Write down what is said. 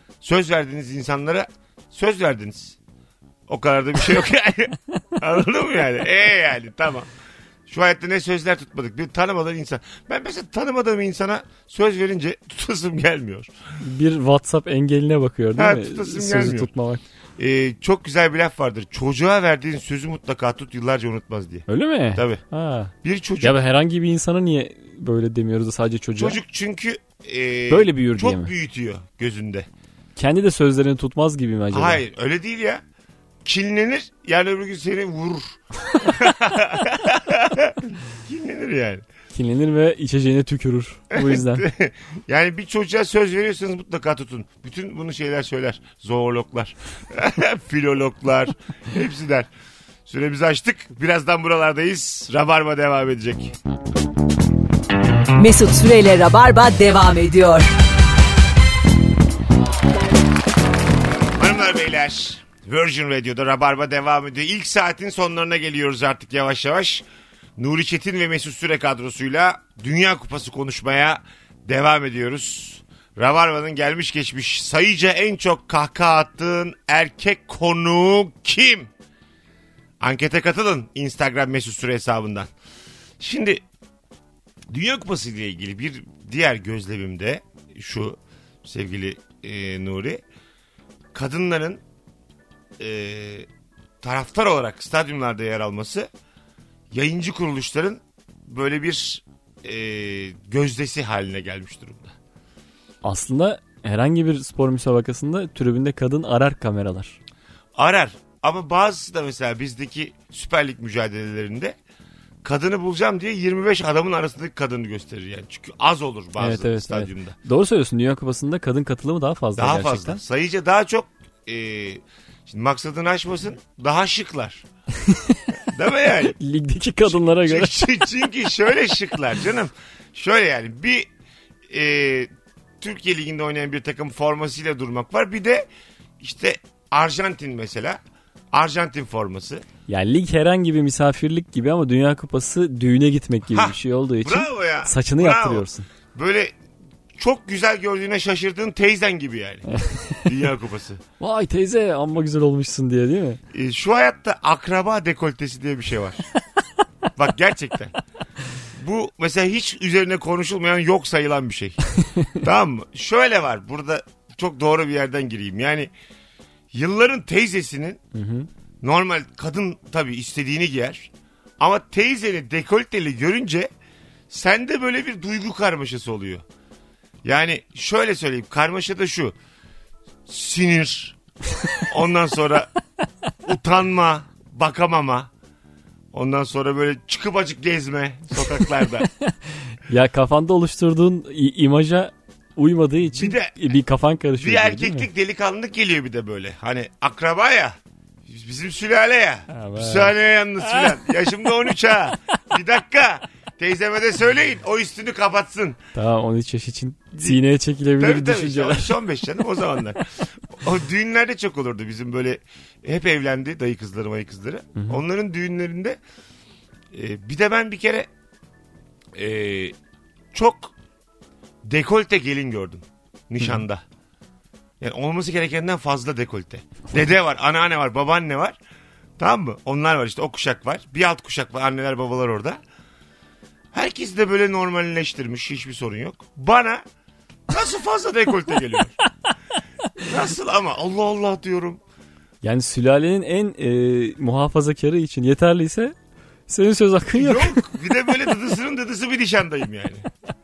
Söz verdiğiniz insanlara söz verdiniz. O kadar da bir şey yok yani. Anladın mı yani? E yani tamam. Şu hayatta ne sözler tutmadık. Bir tanımadan insan. Ben mesela tanımadığım insana söz verince tutasım gelmiyor. Bir WhatsApp engeline bakıyor değil Ha, mi? tutasım Sözü gelmiyor. tutmamak. Ee, çok güzel bir laf vardır. Çocuğa verdiğin sözü mutlaka tut yıllarca unutmaz diye. Öyle mi? Tabii. Ha. Bir çocuk. Ya ben herhangi bir insana niye böyle demiyoruz da sadece çocuğa? Çocuk çünkü e, Böyle büyür diye çok mi? büyütüyor gözünde. Kendi de sözlerini tutmaz gibi mi acaba? Hayır öyle değil ya. Kinlenir yani öbür gün seni vurur. Kinlenir yani. Kinlenir ve içeceğine tükürür. Bu yüzden. yani bir çocuğa söz veriyorsanız mutlaka tutun. Bütün bunu şeyler söyler. Zoologlar, filologlar hepsi der. Süremizi açtık. Birazdan buralardayız. Rabarba devam edecek. Mesut Süreyle Rabarba devam ediyor. Hanımlar beyler Virgin Radio'da Rabarba devam ediyor. İlk saatin sonlarına geliyoruz artık yavaş yavaş. Nuri Çetin ve Mesut Süre kadrosuyla Dünya Kupası konuşmaya devam ediyoruz. Rabarba'nın gelmiş geçmiş sayıca en çok kahkaha attığın erkek konuğu kim? Ankete katılın Instagram Mesut Süre hesabından. Şimdi Dünya Kupası ile ilgili bir diğer gözlemim de şu sevgili e, Nuri. Kadınların e, taraftar olarak stadyumlarda yer alması yayıncı kuruluşların böyle bir e, gözdesi haline gelmiş durumda. Aslında herhangi bir spor müsabakasında tribünde kadın arar kameralar. Arar ama bazısı da mesela bizdeki Süper Lig mücadelelerinde kadını bulacağım diye 25 adamın arasındaki kadını gösterir yani. Çünkü az olur bazı Evet, evet, stadyumda. Doğru söylüyorsun. Dünya Kupası'nda kadın katılımı daha fazla Daha gerçekten. fazla. Sayıca daha çok e, şimdi maksadını aşmasın daha şıklar. Değil mi yani? Ligdeki kadınlara göre. Çünkü- Çünkü şöyle şıklar canım. Şöyle yani bir e, Türkiye Ligi'nde oynayan bir takım formasıyla durmak var. Bir de işte Arjantin mesela. Arjantin forması. Yani lig herhangi bir misafirlik gibi ama Dünya Kupası düğüne gitmek gibi Ha, bir şey olduğu için Bravo ya. saçını Bravo. yaptırıyorsun. Böyle çok güzel gördüğüne şaşırdığın teyzen gibi yani. Dünya Kupası. Vay teyze amma güzel olmuşsun diye değil mi? E, şu hayatta akraba dekoltesi diye bir şey var. Bak gerçekten. Bu mesela hiç üzerine konuşulmayan yok sayılan bir şey. tamam mı? Şöyle var. Burada çok doğru bir yerden gireyim. Yani yılların teyzesinin normal kadın tabii istediğini giyer. Ama teyzeni dekolteli görünce sende böyle bir duygu karmaşası oluyor. Yani şöyle söyleyeyim. Karmaşa da şu. Sinir. Ondan sonra utanma, bakamama. Ondan sonra böyle çıkıp acık gezme sokaklarda. Ya kafanda oluşturduğun i- imaja uymadığı için Bir bir, de- kafan karışıyor. bir diyor, değil mi? erkeklik delikanlılık geliyor bir de böyle. Hani akraba ya. Bizim sülale ya. Ha, Bir vay. sülale yalnız filan. Yaşım da 13 ha. Bir dakika. Teyzeme de söyleyin. O üstünü kapatsın. Tamam 13 yaş için sineye çekilebilir Tabii tabii. düşünceler. 15 canım o zamanlar. o düğünlerde çok olurdu bizim böyle. Hep evlendi dayı kızları mayı kızları. Onların düğünlerinde e, bir de ben bir kere e, çok dekolte gelin gördüm nişanda. Yani olması gerekenden fazla dekolte. Dede var, anneanne var, babaanne var. Tamam mı? Onlar var işte o kuşak var. Bir alt kuşak var anneler babalar orada. Herkes de böyle normalleştirmiş hiçbir sorun yok. Bana nasıl fazla dekolte geliyor? nasıl ama Allah Allah diyorum. Yani sülalenin en e, muhafazakarı için yeterliyse senin söz hakkın yok. Yok bir de böyle dadısının dadısı bir nişandayım yani.